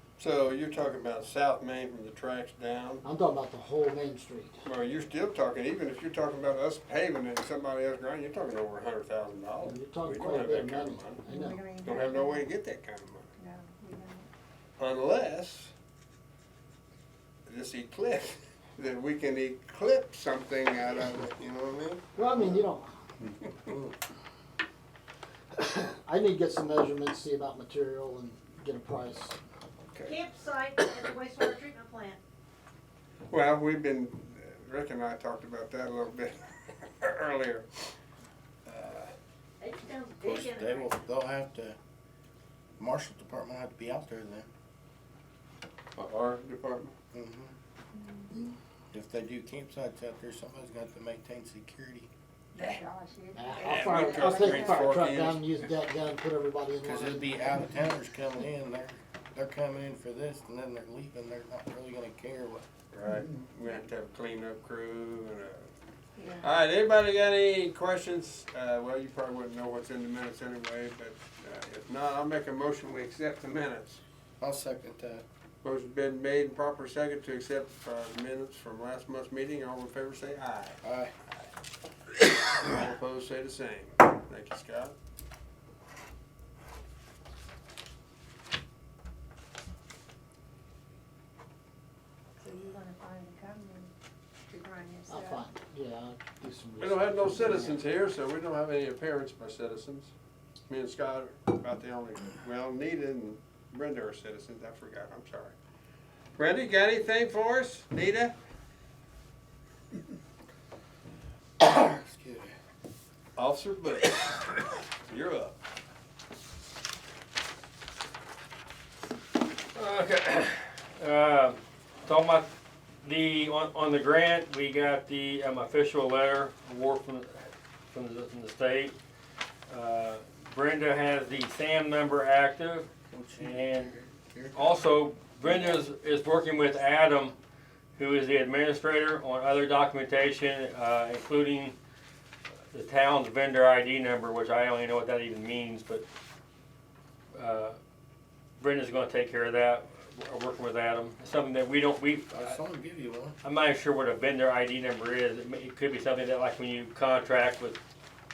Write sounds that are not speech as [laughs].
So you're talking about South Main from the tracks down? I'm talking about the whole main street. Well, you're still talking, even if you're talking about us paving it and somebody else grinding, you're talking over a hundred thousand dollars. You're talking Oh. quite a We don't have bit that of kind money. of money. I know. Don't have no way to get that kind of money. No, we don't. unless this eclipse, [laughs] that we can eclipse something out of it, you know what I mean? Well, I mean, you don't. [coughs] I need to get some measurements, see about material and get a price. Okay. Campsite at the wastewater treatment plant. Well, we've been, Rick and I talked about that a little bit [laughs] earlier. Uh, They just done Of course, digging they it. will, they'll have to, marshal department will have to be out there then. Our department, If they do campsites out there, somebody's got to maintain security, Gosh, you- Nah, Yeah, I'll fire, we've I'll got take three a fire truck fork down in. and use that gun, put everybody [laughs] in cause it'd line. be out of towners coming in, they're, they're coming in for this and then they're leaving, they're not really gonna care what. right, we have to have a cleanup crew and a. yeah. All right, anybody got any questions? Uh, well, you probably wouldn't know what's in the minutes anyway, but, uh, if not, I'll make a motion, we accept the minutes. I'll second that. Motion's been made and proper second to accept uh, minutes from last month's meeting. All in favor say aye. Aye. All opposed say the same. Thank you, Scott. So you're gonna find a company to grind this I'll up? find, it. yeah, I'll do some. We don't have no research. citizens here, so we don't have any appearance by citizens. Me and Scott are about the only, well, Nita and Brenda are citizens. I forgot, I'm sorry. Brenda, you got anything for us? Nita? Excuse me. Officer Bush, you're up. Okay, [coughs] uh, talking about the, on, on the grant, we got the, um, official letter award from, from the, from the state. Uh, Brenda has the SAM number active, and also Brenda is, is working with Adam, who is the administrator, on other documentation, uh, including the town's vendor ID number, which I don't even know what that even means, but, uh, Brenda's gonna take care of that, w- working with Adam. It's Something that we don't, we, I saw him give you one. I'm not even sure what a vendor ID number is. It may- It could be something that like when you contract with